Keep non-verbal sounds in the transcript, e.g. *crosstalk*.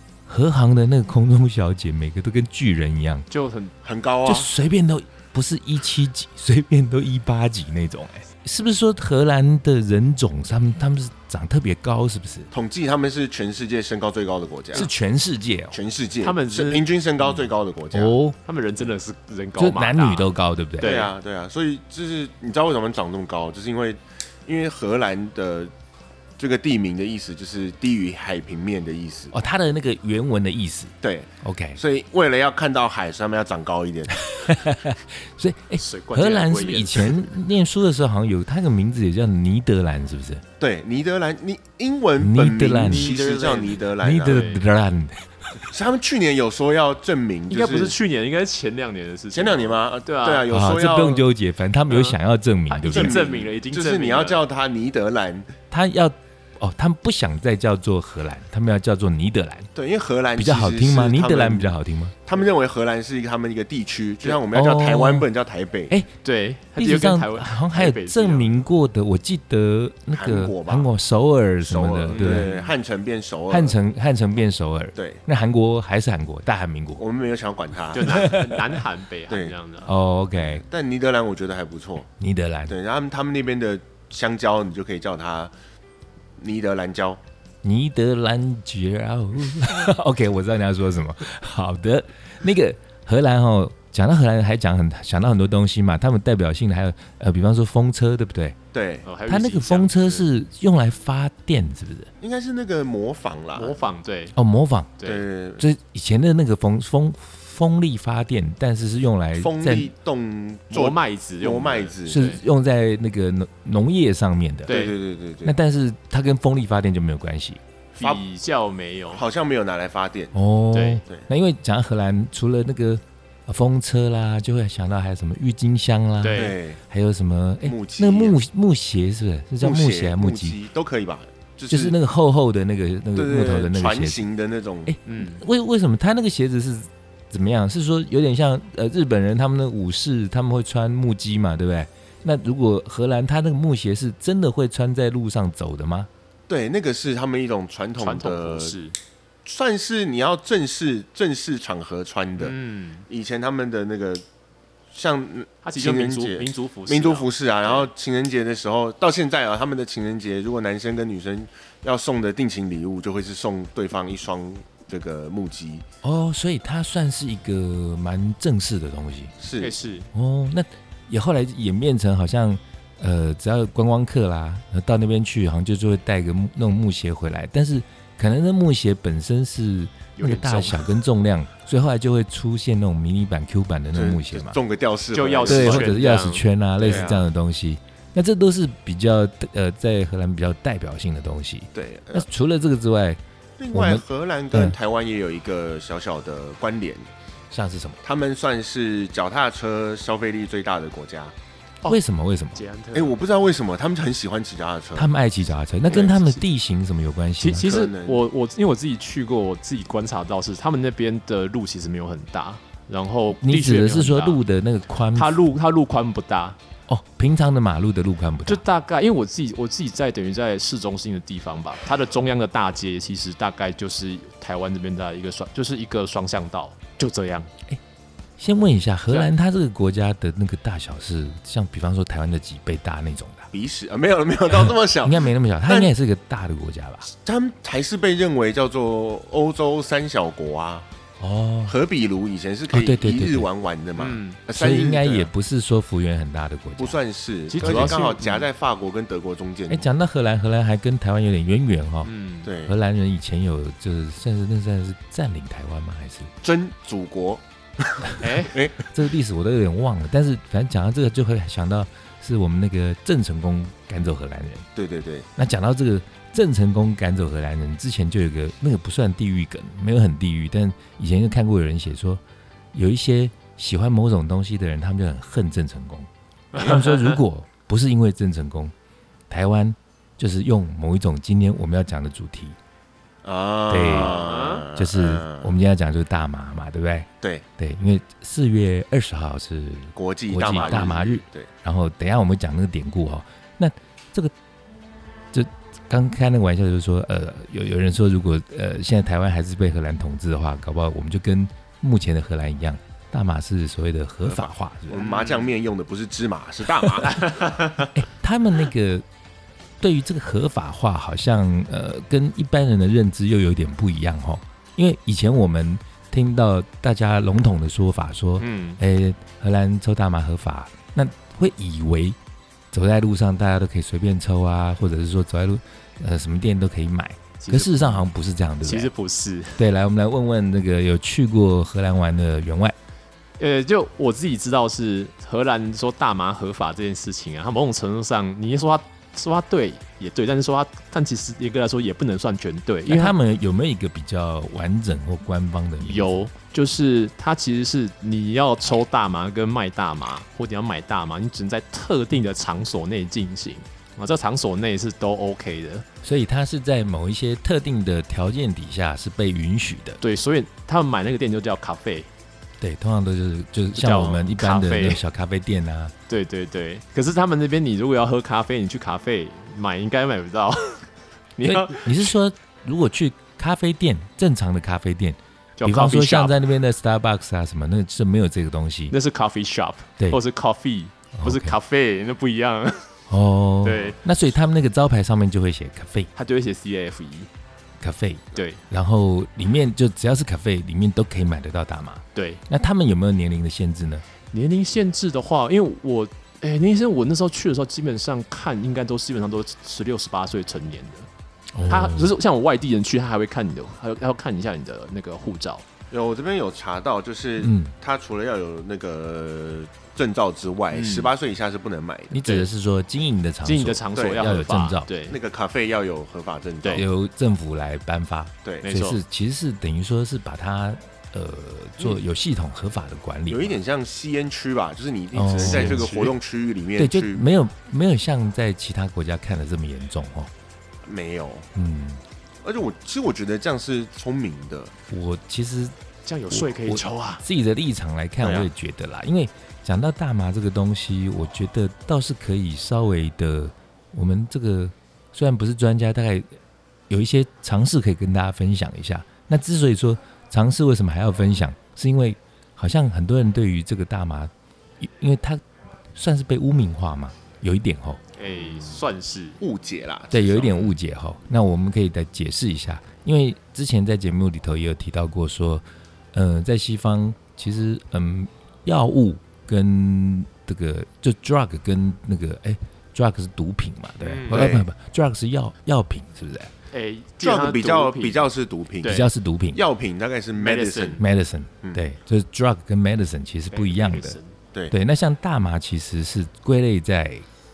荷航的那个空中小姐，每个都跟巨人一样，就很很高就啊。随便都不是一七几，随便都一八几那种、哎，是不是说荷兰的人种，他们他们是长特别高，是不是？统计他们是全世界身高最高的国家，是全世界哦。啊全啊世界他们是平均身高最高的国家。哦，他们人真的是人高就马大男女都高，对不对？对啊，对啊，所以就是你知道为什么长这么高，就是因为因为荷兰的这个地名的意思就是低于海平面的意思。哦，它的那个原文的意思对， ，OK。所以为了要看到海，所以他们要长高一 *laughs* 点。所以，哎、水灌进荷来兰不是会不是淹以前念书的时候好像有它个名字也叫尼德兰，是不是？对，尼德兰，尼英文本尼德名兰其实叫尼德兰、啊。尼德兰，是他们去年有说要证明， *laughs* 应就该不是去年，应该是前两年的事情。前两年吗？呃对啊对啊，有啊，说这要不用纠结，反正他们有想要证明，啊对不已对经？证明了，已经就证是明你要了叫他尼德兰，他要哦，他们不想再叫做荷兰，他们要叫做尼德兰，对，因为荷兰比较好听吗？其实尼是他们德兰比较好听吗？他们认为荷兰是一个他们一个地区，就像我们要叫台湾，哦不能叫台北。哎对，它历就史跟上台湾好像还有台北是一样证明过的，我记得那个韩国吧韩国首尔什么的，首尔对不对？对，汉城变首尔，汉城汉城变首尔，对，那韩国还是韩国，大韩民国。我们没有想要管它就。南南韩北韩对这样的、啊。哦，OK，但尼德兰我觉得还不错，尼德兰，对，然后他们他们那边的香蕉，你就可以叫它尼德兰蕉。尼德兰爵啊哦 *laughs* OK，我知道你要说什么。好的，那个荷兰哦，讲到荷兰还讲很想到很多东西嘛，他们代表性的还有呃，比方说风车，对不对？对，哦，还有它一那起个讲风车是用来发电，是不是？应该是那个模仿啦，模仿，对哦，模仿，对对，就是以前的那个风风风力发电，但是是用来风在力动磨做麦子用磨的麦子，是用在那个农农业上面的。对对对对对对那但是它跟风力发电就没有关系发比较没有，好像没有拿来发电，哦。对对那因为讲到荷兰，除了那个呃风车啦，就会想到还有什么郁金香啦，对对，还有什么哎，木屐啊那个木木鞋是不是？是叫木鞋还是木木屐？都可以吧？就就是那个厚厚的那个那个对木对头对的那个鞋船子。型的那种哎，嗯，为为什么他那个鞋子是怎么样？是说有点像呃日本人他们的武士他们会穿木屐嘛，对不对？那如果荷兰他那个木鞋是真的会穿在路上走的吗？对，那个是他们一种传统传统的服，饰，算是你要正式正式场合穿的。嗯，以前他们的那个像它其实就民族情人节民族服饰啊民族服饰啊，然后情人节的时候，到现在啊，他们的情人节，如果男生跟女生要送的定情礼物，就会是送对方一双这个木屐，哦，所以它算是一个蛮正式的东西是也是哦。那也后来演变成好像呃，只要观光客啦呃到那边去，好像就就会带个木那种木鞋回来，但是可能那木鞋本身是有那个点大重，小跟重量，所以后来就会出现那种迷你版 Q 版的那种木鞋嘛。中个吊饰就钥匙对，圈或者是钥匙圈啊，这样类似这样的东西。那这都是比较呃，在荷兰比较代表性的东西。对。啊呃那除了这个之外，另我外，们荷兰跟嗯台湾也有一个小小的关联，像是什么？他们算是脚踏车消费力最大的国家。哦为什么？为什么？捷安特，哎、我不知道为什么他们很喜欢骑脚踏车。他们爱骑脚踏车，那跟他们的地形什么有关系其吗？其可实能我我因为我自己去过，我自己观察到是他们那边的路其实没有很大，然后你地区也没指的有是说很大路的那个宽？它路它路宽不大，哦，平常的马路的路宽不就大。大概因为我自己我自己在等于在市中心的地方吧，它的中央的大街其实大概就是台湾这边的一个双就是一个双向道，就这样。先问一下，荷兰啊它这个国家的那个大小是像比方说台湾的几倍大那种的啊？鼻屎啊，没有没有到这么小应，该没那么小，它但应该也是一个大的国家吧？他们还是被认为叫做欧洲三小国啊。哦，荷比卢以前是可以哦对对一对日对玩完的嘛，嗯呃所三以日应该的也不是说幅员很大的国家。不算是，其实而主且要是刚好夹在法国跟德国中间哎，。讲到荷兰，荷兰还跟台湾有点渊源哈、哦。嗯，对荷，兰人以前有就是算是那算是占领台湾吗？还是 *laughs* 真祖国哎、这个历史我都有点忘了。但是反正讲到这个，就会想到是我们那个郑成功赶走荷兰人。对对对，那讲到这个郑成功赶走荷兰人之前，就有一个那个不算地狱梗，没有很地狱，但以前就看过有人写说，有一些喜欢某种东西的人，他们就很恨郑成功。他们说，如果不是因为郑成功， *laughs* 台湾就是用某一种今天我们要讲的主题，啊，对就是嗯我们今天要讲的就是大麻嘛，对不对？对对，因为四月二十号是，国际国际大马大麻日，对，然后等一下我们讲那个典故哦。那这个就刚开那个玩笑，就是说，呃，有有人说，如果呃现在台湾还是被荷兰统治的话，搞不好我们就跟目前的荷兰一样，大麻是所谓的合法化，是我不是们麻酱面用的不是芝麻，是大 *laughs* 麻。他们那个对于这个合法化，好像呃跟一般人的认知又有点不一样哦。因为以前我们听到大家笼统的说法说，嗯，诶，荷兰抽大麻合法，那会以为走在路上大家都可以随便抽啊，或者是说走在路呃什么店都可以买。其可事实实上好像不是这样，对不其实对？不是，对，来我们来问问那个有去过荷兰玩的员外，呃，就我自己知道是荷兰说大麻合法这件事情啊，它某种程度上，你说它说它对也对，但是说它，但其实严格来说也不能算全对，因因为为它他们有没有一个比较完整或官方的名字？有，就是它其实是你要抽大麻跟卖大麻，或者要买大麻，你只能在特定的场所内进行啊，这场所内是都 OK 的。所以它是在某一些特定的条件底下是被允许的。对，所以他们买那个店就叫咖啡。对，通常都就是就是叫像我们一般的咖啡那种小咖啡店啊，对对对，可是他们那边你如果要喝咖啡，你去咖啡买应该买不到， *laughs* *laughs* 你所要以你是说如果去咖啡店，正常的咖啡店，叫比方说 coffee 像 shop，在那边的 Starbucks 啊什么，那是没有这个东西。那是 coffee shop，对，哦或是 coffee，或是 OK 咖啡，那不一 *laughs* 样，哦，对。那所以他们那个招牌上面就会写 cafe 他就会写 E CAFE。 cafe，对然后里面就只要是 cafe 里面都可以买得到大麻。对，那他们有没有年龄的限制呢？年龄限制的话，因为我，哎、林医生，我那时候去的时候，基本上看应该都基本上都十六、十八岁成年的。他哦就是像我外地人去，他还会看你的，还要还要看一下你的那个护照，有，我这边有查到，就是嗯，它除了要有那个证照之外，嗯十八岁以下是不能买的。你指的是说经营的场所经营的场所对要有合法，证照对，那个咖啡要有合法证照。对由政府来颁发，对，没所以错是其实是等于说是把它呃做有系统合法的管理，嗯有一点像吸烟区吧，就是你一定哦只能在这吸个烟区活动区域里面对，就去，没有没有像在其他国家看的这么严重哦。没有。嗯，而且我其实我觉得这样是聪明的，我其实这样有税可以抽啊。自己的立场来看，对啊我也觉得啦，因为讲到大麻这个东西，我觉得倒是可以稍微的，我们这个虽然不是专家，大概有一些尝试可以跟大家分享一下。那之所以说尝试为什么还要分享，是因为好像很多人对于这个大麻，因因为它算是被污名化嘛，有一点吼，哎，算是误解啦。对，至少有一点误解哈。那我们可以来解释一下，因为之前在节目里头也有提到过说，呃，在西方其实嗯，药物跟这个就 drug 跟那个哎、drug 是毒品嘛，对嗯不对？对不不不，drug 是药药品是不是？哎，基本上，drug 比较毒品比较是毒品，对比较是毒品药品大概是 medicine Medicine。 medicine，、嗯对，就是 drug 跟 medicine 其实不一哎样的。对对，那像大麻其实是归类在